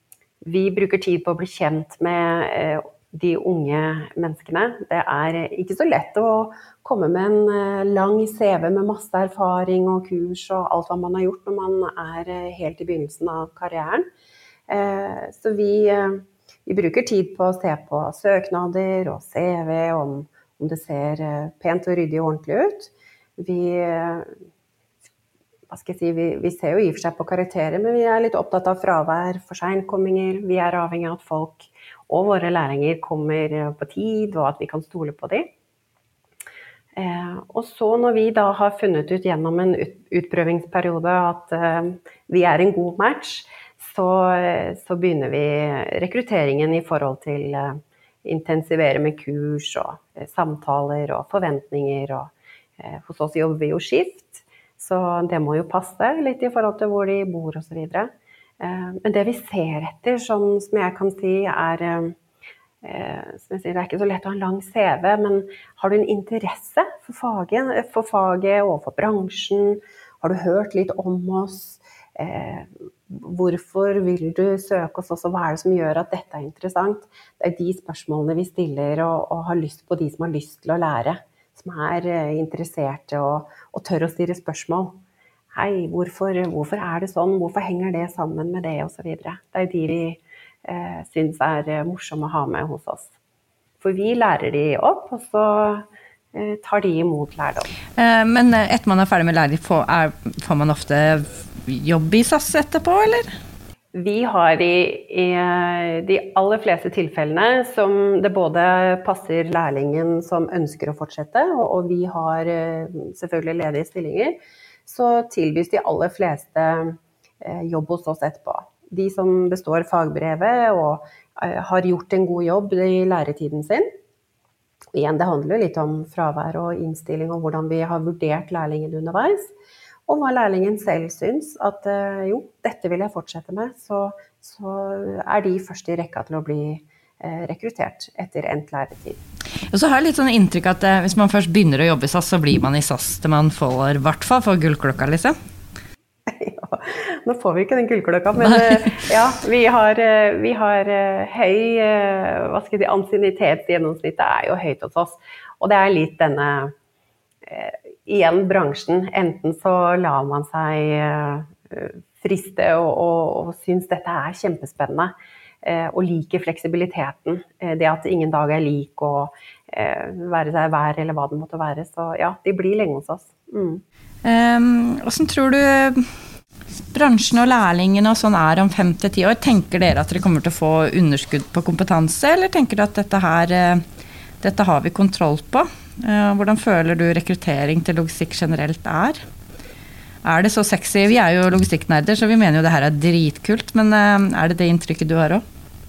Vi bruker tid på å bli kjent med de unge menneskene. Det er ikke så lett å komme med en eh, lang CV med masse erfaring og kurs og alt hva man har gjort når man er eh, helt i begynnelsen av karrieren. Eh, så vi, vi bruker tid på å se på søknader og CV, om, om det ser pent og ryddig og ordentlig ut. Vi, si, vi, vi ser jo i og for seg på karakterer, men vi er litt opptatt av fravær, for seinkomminger. Vi er avhengig av at folk og våre lærlinger kommer på tid, og at vi kan stole på dem. Eh, og så når vi da har funnet ut gjennom en utprøvingsperiode at eh, vi er en god match, så, så, begynner vi rekrutteringen i forhold til uh, intensivere med kurs og uh, samtaler og forventninger. Og, uh, hos oss jobber vi jo skift, så det må jo passe litt i forhold til hvor de bor osv. Men det vi ser etter, sånn som jeg kan si, er Eh, som jeg sier, Det er ikke så lett å ha en lang CV, men har du en interesse for faget, for faget og for bransjen? Har du hørt litt om oss? Eh, hvorfor vil du søke oss også? Hva er det som gjør at dette er interessant? Det er de spørsmålene vi stiller, og, og har lyst på de som har lyst til å lære. Som er eh, interesserte og, og, tør å stille spørsmål. Hei, hvorfor, hvorfor, er det sånn? Hvorfor henger det sammen med det? Og så videre. Det er de vi eh, syns er eh, morsomme å ha med hos oss. For vi lærer de opp, og så eh, tar de imot lærdom. Eh, men eh, etter man er ferdig med læring, får, får man ofte jobb i SAS etterpå, eller? Vi har i, i, de aller fleste tilfellene som det både passer lærlingen som ønsker å fortsette, og, vi har eh, selvfølgelig ledige stillinger, så tilbys de aller fleste eh, jobb hos oss etterpå. De som består fagbrevet og eh, har gjort en god jobb i læretiden sin. Igjen, det handler jo litt om fravær og innstilling og hvordan vi har vurdert lærlingen underveis og hva lærlingen selv syns. At eh, jo, dette vil jeg fortsette med. Så, så er de først i rekka til å bli eh, rekruttert etter endt læretid. Og så har jeg litt sånn inntrykk at eh, hvis man først begynner å jobbe i SAS, så blir man i SAS til man får, i hvert fall får gullklokka, liksom. Ja, nå får vi ikke den gullklokka, men ja, vi har, vi har høy hva skal jeg si, Ansiennitetsgjennomsnittet er jo høyt hos oss. Og det er litt denne igjen bransjen. Enten så lar man seg uh, friste og, og, og syns dette er kjempespennende. Uh, og liker fleksibiliteten. Uh, det at ingen dag er lik, og være seg vær eller hva det måtte være. Så ja, de blir lenge hos oss. Mm. Um, tror du bransjen og lærlingene og sånn er om fem til ti år? Tenker dere at dere kommer til å få underskudd på kompetanse, eller tenker dere at dette her dette har vi kontroll på? Eh, hvordan føler du rekruttering til logistikk generelt er? Er det så sexy? Vi er jo logistikknerder, så vi mener jo det her er dritkult. Men eh, er det det inntrykket du har òg?